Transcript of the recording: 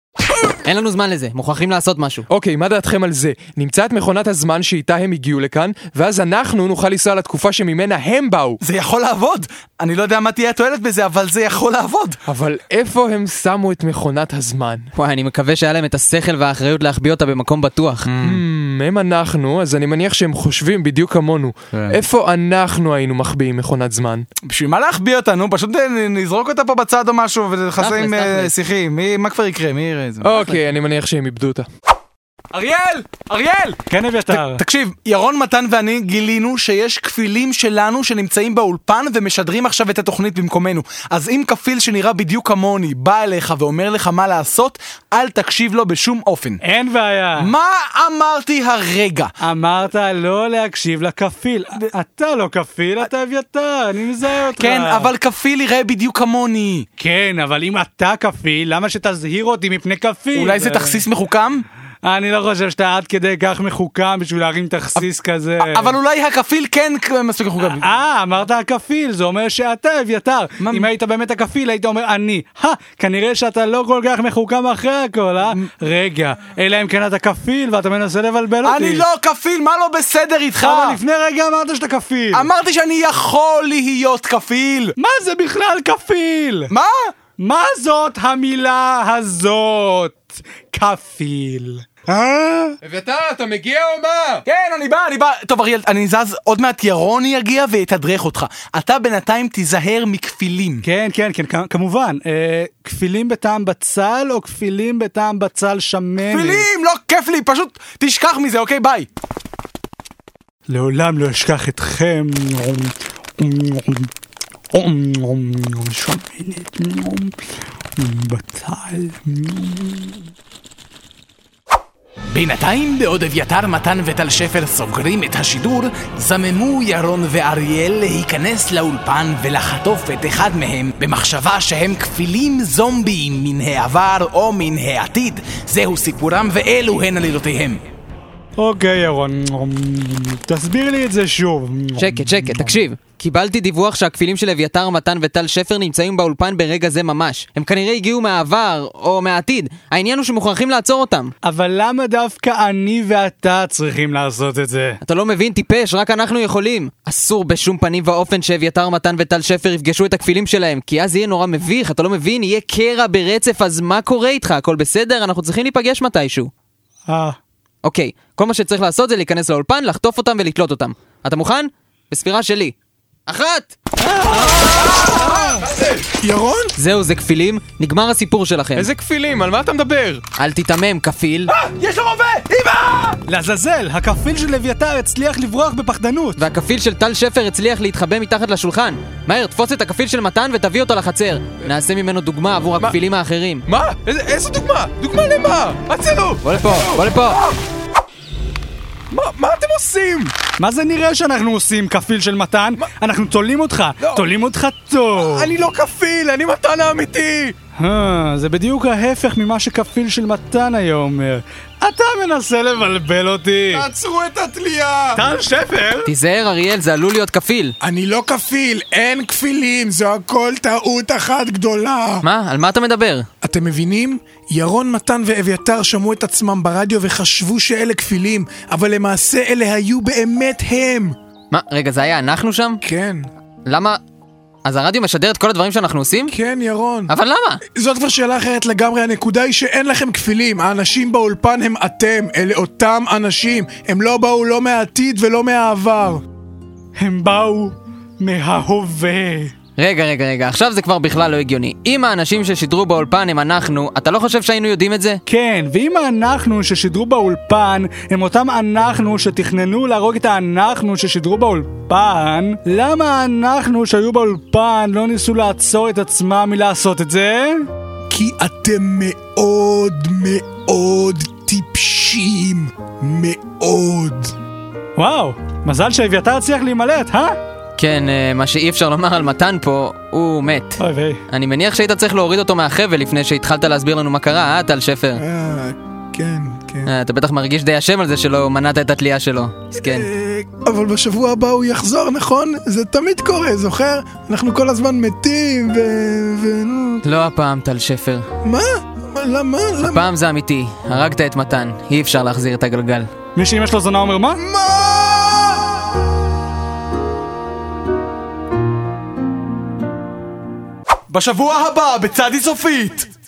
אין לנו זמן לזה, מוכרחים לעשות משהו. אוקיי, מה דעתכם על זה? נמצא את מכונת הזמן שאיתה הם הגיעו לכאן, ואז אנחנו נוכל לנסוע לתקופה שממנה הם באו. זה יכול לעבוד! אני לא יודע מה תהיה התועלת בזה, אבל זה יכול לעבוד! אבל איפה הם שמו את מכונת הזמן? וואי, אני מקווה שהיה להם את השכל והאחריות להחביא אותה במקום בטוח. Hmm, הם אנחנו, אז אני מניח שהם חושבים בדיוק כמונו. איפה אנחנו היינו מחביאים מכונת זמן? בשביל מה להחביא אותנו? פשוט אה, נ- נזרוק אותה פה בצד או משהו ונכנסה עם אה, תכלס. שיחים. מי- מה כבר יקרה? מי יראה את זה? אוקיי, אני מניח שהם איבדו אותה. אריאל! אריאל! כן, אביתר. אה, תקשיב, ירון מתן ואני גילינו שיש כפילים שלנו שנמצאים באולפן ומשדרים עכשיו את התוכנית במקומנו. אז אם כפיל שנראה בדיוק כמוני בא אליך ואומר לך מה לעשות, אל תקשיב לו בשום אופן. אין בעיה. מה אמרתי הרגע? אמרת לא להקשיב לכפיל. אתה לא כפיל, אתה אביתר, אני מזהה אותך. כן, אבל כפיל יראה בדיוק כמוני. כן, אבל אם אתה כפיל, למה שתזהיר אותי מפני כפיל? אולי זה תכסיס מחוכם? אני לא חושב שאתה עד כדי כך מחוכם בשביל להרים תכסיס כזה. אבל אולי הכפיל כן מספיק מחוכם. אה, אמרת הכפיל, זה אומר שאתה אביתר. אם היית באמת הכפיל, היית אומר אני. הא, כנראה שאתה לא כל כך מחוכם אחרי הכל, אה? רגע, אלא אם כן אתה כפיל ואתה מנסה לבלבל אותי. אני לא אה. כפיל, מה לא בסדר איתך? אבל לפני רגע אמרת שאתה כפיל. אמרתי שאני יכול להיות כפיל. מה זה בכלל כפיל? מה? מה זאת המילה הזאת? כפיל. אה? אביתר, אתה מגיע או מה? כן, אני בא, אני בא. טוב, אריאל, אני זז, עוד מעט ירון יגיע ויתדרך אותך. אתה בינתיים תיזהר מכפילים. כן, כן, כן, כ- כמובן. אה, כפילים בטעם בצל או כפילים בטעם בצל שמנת? כפילים, לא כיף לי, פשוט תשכח מזה, אוקיי? ביי. לעולם לא אשכח אתכם. שמנת, בצל. בינתיים, בעוד אביתר מתן וטל שפר סוגרים את השידור, זממו ירון ואריאל להיכנס לאולפן ולחטוף את אחד מהם במחשבה שהם כפילים זומביים מן העבר או מן העתיד. זהו סיפורם ואלו הן עלילותיהם. אוקיי, ירון, תסביר לי את זה שוב. שקט, שקט, תקשיב. קיבלתי דיווח שהכפילים של אביתר מתן וטל שפר נמצאים באולפן ברגע זה ממש. הם כנראה הגיעו מהעבר, או מהעתיד. העניין הוא שמוכרחים לעצור אותם. אבל למה דווקא אני ואתה צריכים לעשות את זה? אתה לא מבין, טיפש, רק אנחנו יכולים. אסור בשום פנים ואופן שאביתר מתן וטל שפר יפגשו את הכפילים שלהם, כי אז יהיה נורא מביך, אתה לא מבין, יהיה קרע ברצף, אז מה קורה איתך? הכל בסדר? אנחנו צריכים להיפגש מתישהו. אה, אוקיי, כל מה שצריך לעשות זה להיכנס לאולפן, לחטוף אותם ולתלות אותם. אתה מוכן? בספירה שלי. אחת! ירון? זהו, זה כפילים, נגמר הסיפור שלכם. איזה כפילים, על מה אתה מדבר? אל תיתמם, כפיל. לעזאזל, הכפיל של אביתר הצליח לברוח בפחדנות. והכפיל של טל שפר הצליח להתחבא מתחת לשולחן. מהר, תפוס את הכפיל של מתן ותביא אותו לחצר. נעשה ממנו דוגמה עבור הכפילים האחרים. מה? איזה- איזה דוגמה? דוגמה למה? הצילו! בוא לפה, בוא לפה. מה- מה אתם עושים? מה זה נראה שאנחנו עושים כפיל של מתן? אנחנו תולים אותך, לא. תולים אותך טוב. אני לא כפיל, אני מתן האמיתי! אה, זה בדיוק ההפך ממה שכפיל של מתן היה אומר. אתה מנסה לבלבל אותי. עצרו את התלייה! טל שפר? תיזהר אריאל, זה עלול להיות כפיל. אני לא כפיל, אין כפילים, זו הכל טעות אחת גדולה. מה? על מה אתה מדבר? אתם מבינים? ירון מתן ואביתר שמעו את עצמם ברדיו וחשבו שאלה כפילים, אבל למעשה אלה היו באמת הם. מה, רגע, זה היה אנחנו שם? כן, למה? אז הרדיו משדר את כל הדברים שאנחנו עושים? כן, ירון. אבל למה? זאת כבר שאלה אחרת לגמרי, הנקודה היא שאין לכם כפילים, האנשים באולפן הם אתם, אלה אותם אנשים, הם לא באו לא מהעתיד ולא מהעבר. הם באו מההווה. רגע, רגע, רגע, עכשיו זה כבר בכלל לא הגיוני. אם האנשים ששידרו באולפן הם אנחנו, אתה לא חושב שהיינו יודעים את זה? כן, ואם האנחנו ששידרו באולפן הם אותם אנחנו שתכננו להרוג את האנחנו ששידרו באולפן, למה האנחנו שהיו באולפן לא ניסו לעצור את עצמם מלעשות את זה? כי אתם מאוד מאוד טיפשים. מאוד. וואו, מזל שאביתר הצליח להימלט, אה? כן, אה, מה שאי אפשר לומר על מתן פה, הוא מת. אוי ויי. אני מניח שהיית צריך להוריד אותו מהחבל לפני שהתחלת להסביר לנו מה קרה, אה, טל שפר? אה, כן, כן. אה, אתה בטח מרגיש די אשם על זה שלא מנעת את התלייה שלו. כן, מסכן. אה, אבל בשבוע הבא הוא יחזור, נכון? זה תמיד קורה, זוכר? אנחנו כל הזמן מתים ו... ו... נו, לא הפעם, טל שפר. מה? מה? למה, למה, למה? פעם זה אמיתי, הרגת את מתן, אי אפשר להחזיר את הגלגל. מי שאמא שלו זונה אומר מה? בשבוע הבא, בצד סופית!